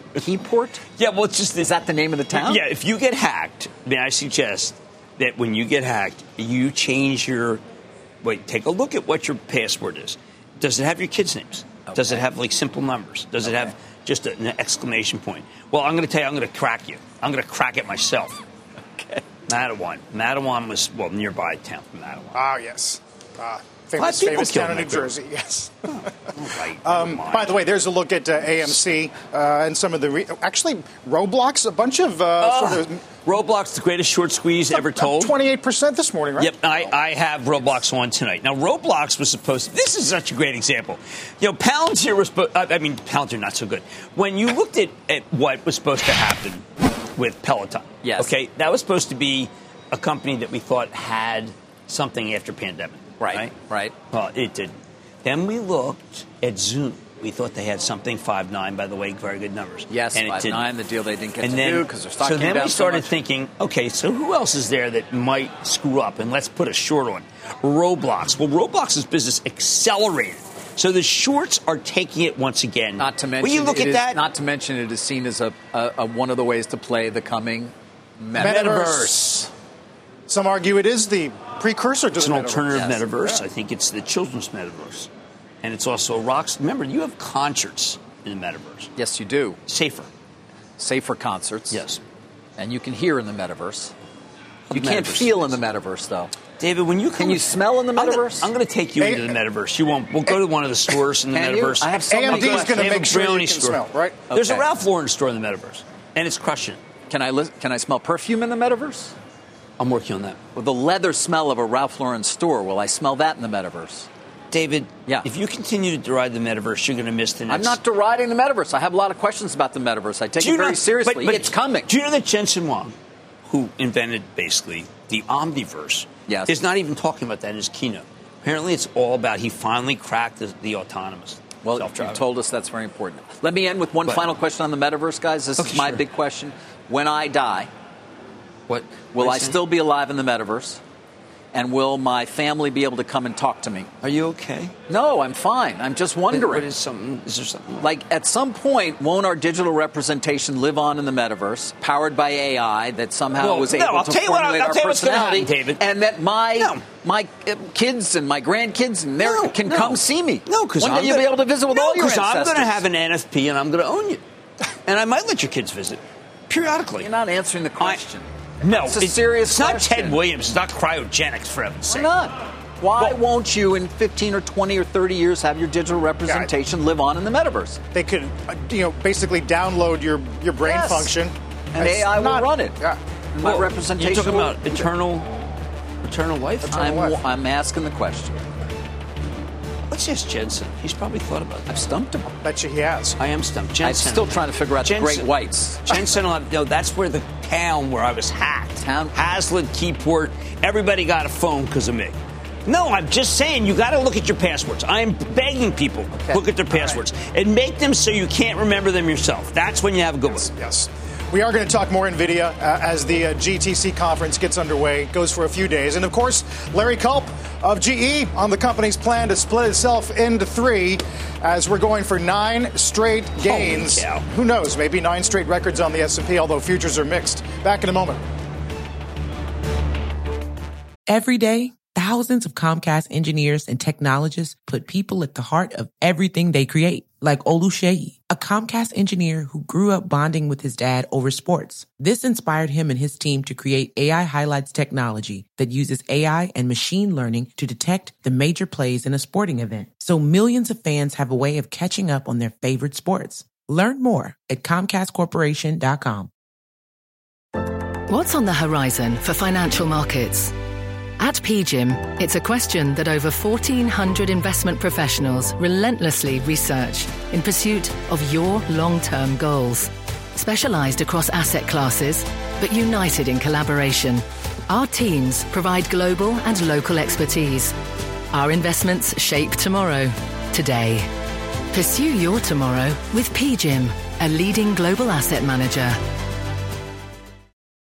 Keyport? Yeah, well, it's just Is that the name of the town? Yeah, if you get hacked, may I suggest that when you get hacked, you change your. Wait, take a look at what your password is. Does it have your kids' names? Does it have like simple numbers? Does it have just an exclamation point? Well, I'm going to tell you, I'm going to crack you. I'm going to crack it myself. Okay. Matawan. Matawan was well nearby town from Matawan. Ah, yes. Ah, famous, people famous town in New in group. Jersey, yes. Right. Um, by the way, there's a look at uh, AMC uh, and some of the. Re- actually, Roblox, a bunch of. Uh, sort of Roblox, the greatest short squeeze ever told. 28% this morning, right? Yep, I, I have Roblox on tonight. Now, Roblox was supposed to, this is such a great example. You know, Palantir was, I mean, Palantir not so good. When you looked at, at what was supposed to happen with Peloton, Yes. okay, that was supposed to be a company that we thought had something after pandemic. Right, right. Well, it did. Then we looked at Zoom. We thought they had something five nine. By the way, very good numbers. Yes, and 5.9, didn't. the deal they didn't get and to then, do 'cause their stock So came then down we started much. thinking, okay, so who else is there that might screw up? And let's put a short on Roblox. Well, Roblox's business accelerated. So the shorts are taking it once again. Not to mention, you look at is- that, Not to mention, it is seen as a, a, a one of the ways to play the coming metaverse. Metaverse. Some argue it is the precursor to It's the an metaverse. alternative Yes. metaverse. Yeah. I think it's the children's metaverse. And it's also a rocks. Remember, you have concerts in the metaverse. Yes, you do. Safer. Safer concerts. Yes. And you can hear in the metaverse. You The can't metaverse. feel in the metaverse, though. David, when you come Can you smell in the metaverse? I'm going to take you Hey, into the metaverse. You won't. We'll go to one of the stores in the Can you? metaverse. I have so many AMD is questions. going to make a sure you brownie can store. smell, right? There's a Ralph Lauren store in the metaverse, and it's crushing. Can I lis- can I smell perfume in the metaverse? I'm working on that. With the leather smell of a Ralph Lauren store, will I smell that in the metaverse? David, Yeah. if you continue to deride the metaverse, you're going to miss the next. I'm not deriding the metaverse. I have a lot of questions about the metaverse. I take Do it very seriously. but- but it's coming. Do you know that Jensen Huang, who invented basically the Omniverse, Yes. is not even talking about that in his keynote? Apparently, it's all about he finally cracked the, the autonomous. Well, you told us that's very important. Let me end with one But- final question on the metaverse, guys. This Okay, is my sure. big question. When I die, what? will I still be alive in the metaverse? And will my family be able to come and talk to me? Are you okay? No, I'm fine. I'm just wondering. What is something? Is there something? like at some point, won't our digital representation live on in the metaverse, powered by AI that somehow Well, was no, able I'll to tell formulate I'll our what's gonna personality, happen, David. and that my No. my uh, kids and my grandkids and their No, can no. come see me? No, because one I'm you'll gonna, be able to visit with no, all your ancestors. I'm going to have an NFP and I'm going to own you, and I might let your kids visit periodically. You're not answering the question. No, It's a serious It's not. Ted Williams. It's not cryogenics for heaven's Why sake. not? Why Well- won't you, in 15 or 20 or 30 years, have your digital representation live on in the metaverse? They could, uh, you know, basically download your, your brain Yes. function. And It's AI will not- run it. Yeah. And my Well, representation. You're talking about eternal, eternal life. Eternal I'm, life. I'm asking the question. Let's ask Jensen. He's probably thought about that. I've stumped him. Bet you he has. I am stumped. Jensen. I'm still trying to figure out the Jensen- great whites. Jensen, will have- no, that's where the town where I was hacked. Town- Hazlet, Keyport, everybody got a phone because of me. No, I'm just saying you got to look at your passwords. I'm begging people Okay. look at their All right. passwords and make them so you can't remember them yourself. That's when you have a good one. Yes. We are going to talk more NVIDIA uh, as the uh, GTC conference gets underway, goes for a few days. And of course, Larry Culp of GE on the company's plan to split itself into three as we're going for nine straight gains. Who knows? Maybe nine straight records on the S&P, although futures are mixed. Back in a moment. Every day, thousands of Comcast engineers and technologists put people at the heart of everything they create. Like Oluseyi, a Comcast engineer who grew up bonding with his dad over sports. This inspired him and his team to create AI Highlights technology that uses AI and machine learning to detect the major plays in a sporting event. So millions of fans have a way of catching up on their favorite sports. Learn more at ComcastCorporation.com. What's on the horizon for financial markets? At PGIM, it's a question that over 1,400 investment professionals relentlessly research in pursuit of your long term goals. Specialized across asset classes, but united in collaboration, our teams provide global and local expertise. Our investments shape tomorrow, today. Pursue your tomorrow with PGIM, a leading global asset manager.